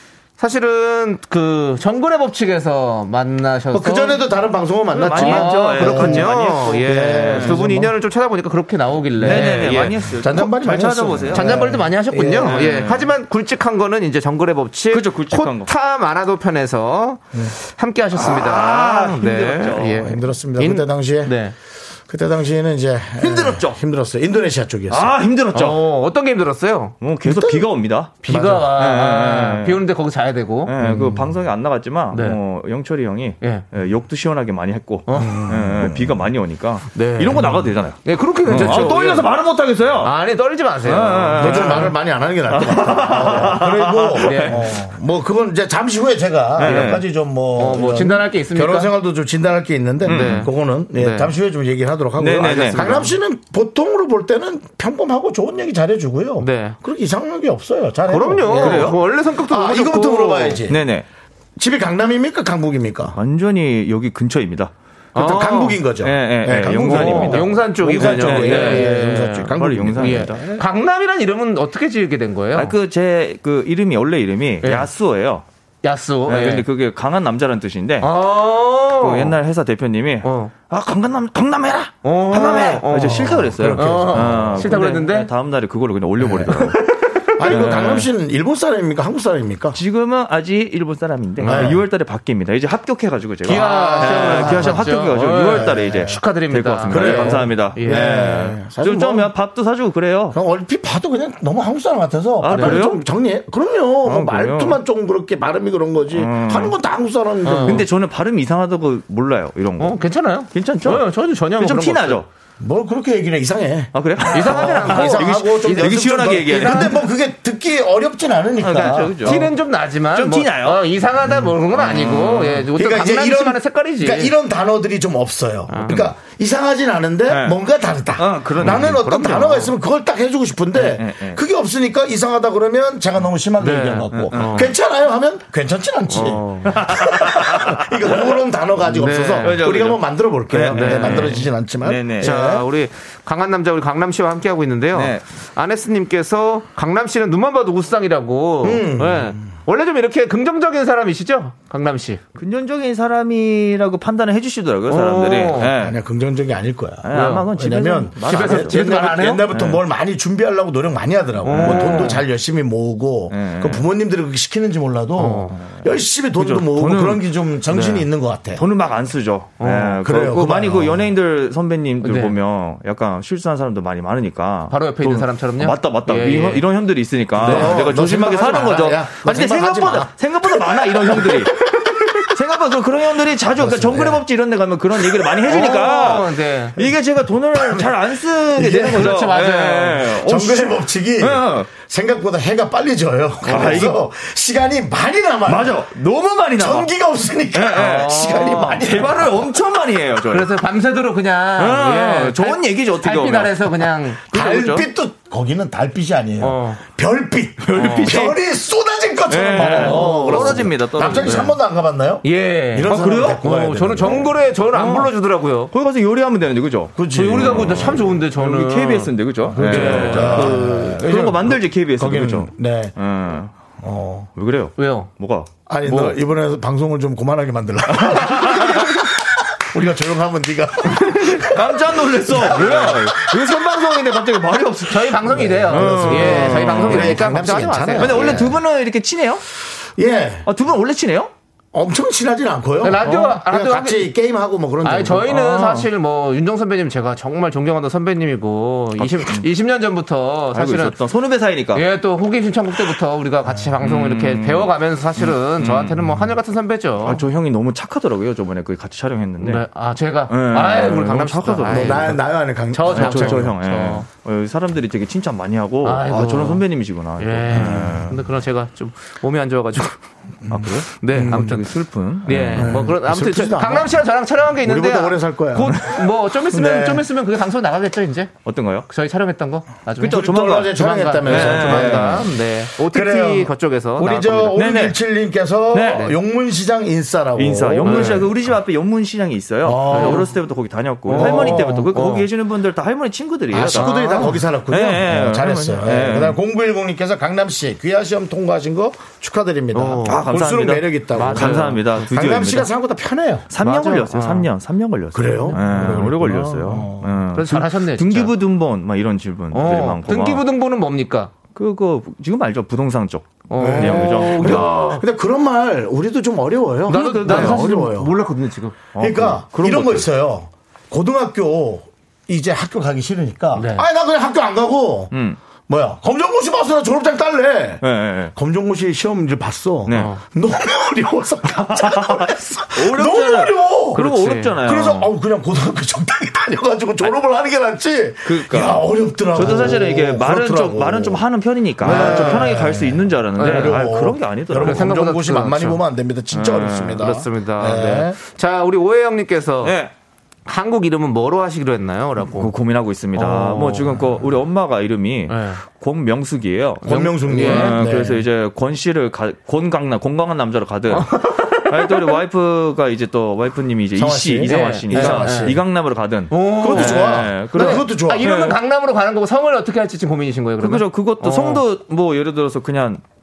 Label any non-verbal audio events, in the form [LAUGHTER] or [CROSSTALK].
사실은 그 정글의 법칙에서 만나셔서 뭐 그전에도 다른 방송을 어, 많이 만났지만 했죠. 아, 예. 그렇군요. 많이 했고. 예. 예. 두 뭐. 분 인연을 좀 찾아보니까 그렇게 나오길래. 네네네, 예. 많이 했어요. 잔잔발이 잘 많이 찾아보세요. 했어요. 잔잔벌도 예. 많이 하셨군요. 예. 예. 하지만 굵직한 거는 이제 정글의 법칙. 그죠, 굵직한 거. 네. 코타 만화도 편에서 함께 하셨습니다. 아, 힘들었죠. 어, 힘들었습니다. 인- 그때 당시에 네. 그때 당시에는 이제 힘들었죠? 예, 힘들었어요. 인도네시아 쪽이었어요. 아, 힘들었죠. 어, 어떤 게 힘들었어요? 어, 계속 비가 네, 옵니다. 비가 와. 비 오는데 거기 자야 되고. 예, 그 방송에 안 나갔지만 음. 네. 어, 영철이 형이 예. 어? 예, 욕도 시원하게 많이 했고 예, 예, 비가 많이 오니까 네. 이런 거 나가도 되잖아요. 예, 그렇게 괜찮죠. 아, 떨려서 예. 말을 못 하겠어요. 아니, 떨리지 마세요. 요즘 말을 많이 안 하는 게 나을 것 아. 같아요. 어, 그리고 예. 어, 뭐 그건 이제 잠시 후에 제가 몇 가지 좀뭐 어, 뭐 진단할 게 있습니까? 결혼 생활도 좀 진단할 게 있는데 네. 그거는 예, 네. 잠시 후에 좀 얘기를 하도록 하고요. 네네네. 알겠습니다. 강남 씨는 보통으로 볼 때는 평범하고 좋은 얘기 잘해주고요. 네. 그렇게 이상한 게 없어요. 잘해요. 그럼요. 예. 그 원래 성격도 아, 너무 좋고. 이거부터 예. 물어봐야지. 네네. 집이 강남입니까? 강북입니까? 완전히 여기 근처입니다. 일단 아. 강북인 거죠. 네, 예, 예, 예, 강북. 용산입니다. 어, 용산 쪽이군요. 용산 쪽이에요. 예, 예, 용산 쪽. 바로 강북입니다. 예. 용산입니다. 강남이란 이름은 어떻게 지으게 된 거예요? 아, 그 제 그 이름이 원래 이름이 예. 야스오예요. 야수. 예, 예. 근데 그게 강한 남자라는 뜻인데 아. 그 옛날 회사 대표님이 어. 아 강남 강남해라 어. 강남해 어. 이제 싫다 그랬어요. 그렇게 해서. 어, 싫다 아, 근데 그랬는데? 다음 날에 그걸로 그냥 올려버리더라고. 요 아니, 그 강남 씨는 일본 사람입니까? 한국 사람입니까? 지금은 아직 일본 사람인데 6월달에 바뀝니다. 이제 합격해가지고 제가 기아 시험을 기아 시험 봤죠. 합격해가지고 예. 6월달에 이제 축하드립니다. 될것 같습니다. 그래요. 네, 감사합니다. 예. 어. 예. 사실 좀, 좀 뭐- 밥도 사주고 그래요. 그냥 얼핏 봐도 그냥 너무 한국 사람 같아서 아, 빨리 그래요? 좀 정리해. 그럼요. 뭐 아, 그래요? 말투만 좀 그렇게 발음이 그런 거지. 하는 건 다 한국 사람인데. 근데 저는 발음이 이상하다고 몰라요. 이런 거. 어, 괜찮아요. 네. 괜찮죠? 어, 저도 전혀 뭐 좀 그런 거티 없어요. 예, 나죠? 뭘 그렇게 얘기를 해. 이상해. 아 그래? 이상하진 않고. 이상하고 좀 되게 연습 좀 시원하게 더- 얘기하네. 근데 뭐 그게 듣기 어렵진 않으니까. 그렇죠, 그렇죠. 티는 좀 나지만 좀티 나요? 음. 어, 이상하다 뭐 그런 건 아니고 예, 어떤 그러니까 이제 강남 이런 씨만의 색깔이지. 그러니까 이런 단어들이 좀 없어요. 그러니까 이상하진 않은데 뭔가 다르다. 어, 아. 그런 나는 느낌. 어떤 그럼요. 단어가 있으면 그걸 딱 해주고 싶은데 네, 네, 네. 그게 없으니까 이상하다 그러면 제가 너무 심하게 얘기한 것 같고 어. 괜찮아요 하면 괜찮진 않지. [LAUGHS] 이거 그런 단어가 아직 없어서 네. 그죠, 우리가 그죠. 한번 만들어 볼게요. 네, 네. 네, 만들어지진 않지만. 네, 네. 예. 자, 우리 강한 남자 우리 강남 씨와 함께 하고 있는데요. 네. 아네스님께서 강남 씨는 눈만 봐도 우상이라고. 예. 원래 좀 이렇게 긍정적인 사람이시죠, 강남 씨. 근전적인 사람이라고 판단을 해주시더라고요 사람들이. 어. 예. 아니야 긍정적인 게 아닐 거야. 예, 아마 그건 집에서 왜냐면 말안 집에서 해요. 네. 어. 집에서 말안 해요? 옛날부터 뭘 많이 준비하려고 노력 많이 하더라고. 뭐 돈도 잘 열심히 모으고 네. 그 부모님들이 그렇게 시키는지 몰라도 열심히 돈도 모으고 어. 돈은- 네. 그런 게 좀 정신이 있는 것 같아. 돈을 막 안 쓰죠. 예, 어, 그래요, 그, 그 많이 그거요. 그 연예인들 선배님들 네. 보면 약간 실수한 사람도 많이 많으니까. 바로 옆에 또, 있는 사람처럼요? 아, 맞다, 맞다. 예, 예. 이런, 이런 형들이 있으니까 네. 너 내가 생각하지 조심하게 사는 마라. 거죠. 야, 너 아니, 근데 생각하지 생각보다 마. 생각보다 많아 이런 형들이. 생각보다 그런 형들이 자주 그러니까 정글의 네. 법칙 이런 데 가면 그런 얘기를 많이 해주니까 어, 네. 이게 제가 돈을 잘 안 쓰게 되는 거죠. 그렇죠, 맞아요. 예. 어, 정글의 법칙이 예. 생각보다 해가 빨리 져요. 그래서 시간이 많이 남아요. 맞아. 너무 많이 나와. 전기가 없으니까 아, 예, 예. 시간이 많이 대발을 엄청 많이 해요. 저는. 그래서 밤새도록 그냥 예, 좋은 얘기죠, 어떻게 달빛 보면. 아래서 그냥 그죠? 달빛도 거기는 달빛이 아니에요. 어. 별빛. 별이 쏟아진 것처럼 예. 많아요. 어, 그렇습니다. 떨어집니다, 떨어집니다. 남창희 씨한 번도 안 가봤나요? 예. 이런 아, 사람 그래요? 데리고 가야 어, 되는데. 저는 정글에 저는 안 불러주더라고요. 거기 가서 요리하면 되는데 그죠? 그치. 저희 우리가 어. 그거 참 좋은데 저는 여기 KBS인데 음. 그죠? 예. 아, 그런 거 만들지 KBS 거기는 그죠? 네. 예. 어. 왜 그래요? 왜요? 뭐가? 아니 너 이번에 방송을 좀 고만하게 만들라. 우리가 조용하면 네가 깜짝 놀랐어. [LAUGHS] 뭐야? 왜 선방송인데 갑자기 말이 없어. 저희 방송이 돼요. 예, 저희 방송이 그래, 되니까 강남 씨 네. 걱정하지 마세요. 괜찮아요. 근데 원래 예. 두 분은 이렇게 친해요? 예. 아, 두 분 원래 친해요? 엄청 친하진 않고요. 라디오, 어. 그냥 라디오 같이 하기- 게임하고 뭐 그런 아니 정도. 저희는 아. 사실 뭐 윤정 선배님 제가 정말 존경하는 선배님이고 20, 20년 전부터 알고 사실은 있었던 손후배 사이니까. 예, 또 호기심 천국 때부터 우리가 같이 방송을 이렇게 배워가면서 사실은 저한테는 뭐 하늘 같은 선배죠. 아, 저 형이 너무 착하더라고요. 저번에 그 같이 촬영했는데. 네. 아, 제가 네, 아이, 네, 우리 강남 너무 착하죠. 착하더라고요. 아이, 뭐 나, 나요, 아니, 강. 저, 저, 아, 저, 저 형. 저. 예. 어, 사람들이 되게 칭찬 많이 하고 아, 아이고. 저런 선배님이시구나. 예. 근데 그런 제가 좀 몸이 안 좋아가지고. 아, 그래요? 네, 아무튼. 되게 슬픈. 예, 뭐 그런 아무튼 저- 슬프지도 않아. 강남 씨랑 저랑 촬영한 게 있는데 우리보다 오래 살 거야. 곧뭐좀 있으면 네. 좀 있으면 그게 방송 나가겠죠 이제 어떤가요? 저희 촬영했던 거 나중에 그쵸, 또 조만간. 어제 촬영했다면서. 네, 조만간 네 OTT 그래요. 거쪽에서 우리 나올 저 겁니다. 네네. 517님께서 네. 용문시장 인싸라고. 인사 네. 영문시장 그 우리 집 앞에 영문시장이 있어요. 아. 네, 어렸을 때부터 거기 다녔고 할머니 때부터 그 거기 계시는 분들 다 할머니 친구들이에요. 아, 다. 식구들이 다 거기 살았군요. 네, 네, 어, 잘했어요. 할머니. 네. 그 다음 0910님께서 강남씨 귀하시험 통과하신 거 축하드립니다. 아, 감사합니다. 볼수록 매력 있다고. 맞아요. 감사합니다. 드디어입니다. 네. 강남씨가 생각보다 편해요. 3년 맞아요. 걸렸어요. 아. 3년, 3년 걸렸어요. 그래요? 예, 오래 그렇구나. 걸렸어요. 예. 그래서 잘하셨네요, 진짜. 등기부 등본 막 이런 질문들이 어, 많고. 막. 등기부등본은 뭡니까? 그거 지금 알죠? 부동산 쪽 어. 내용 그죠? 근데, 근데 그런 말 우리도 좀 어려워요. 나도 네, 나도 사실 좀 어려워요. 몰랐거든요 지금. 그러니까 그- 그런 이런 거 것들. 있어요. 고등학교 이제 학교 가기 싫으니까. 네. 아니 나 그냥 학교 안 가고. 음. 뭐야 검정고시 봐서 나 졸업장 딸래. 예, 예, 검정고시 시험 이제 봤어. 네. 너무 [LAUGHS] 어려워서 깜짝 놀랐어. [LAUGHS] 어렵잖아. 너무 어려워. 그런 거 그렇지. 어렵잖아요. 그래서 어 그냥 고등학교 적당히 [LAUGHS] 다녀가지고 졸업을 하는 게 낫지. 그러니까. 야 어렵더라고. 저도 사실은 이게 말은 그렇더라고. 네. 좀 말은 좀 하는 편이니까 좀 편하게 갈 수 있는 줄 알았는데 네. 아, 그런 게 어. 여러분 아니더라고요. 음, 생각보다 검정고시 그렇죠. 만만히 보면 안 됩니다. 진짜 어렵습니다. 그렇습니다. 네. 네. 자, 우리 오해영님께서 예. 한국 이름은 뭐로 하시기로 했나요? 그거 라고. 고민하고 있습니다. 어. 뭐 지금 그 우리 엄마가 이름이 네. 권명숙이에요. 권명숙님. 예, 네. 그래서 이제 권 씨를 가, 권강남 건강한 남자로 [LAUGHS] 가든. 아니 또 우리 와이프가 이제 또 와이프님이 이제 성화 씨. 이씨 이상화 네, 씨니까 이상화 씨. 이강남으로 가든. 어. 그것도 좋아. 네, 그래. 그래. 그것도 좋아. 아, 이름은 강남으로 가는 거고 성을 어떻게 할지 지금 고민이신 거예요, 그러면? 어. 그죠 그것도 성도 뭐 예를 들어서 그냥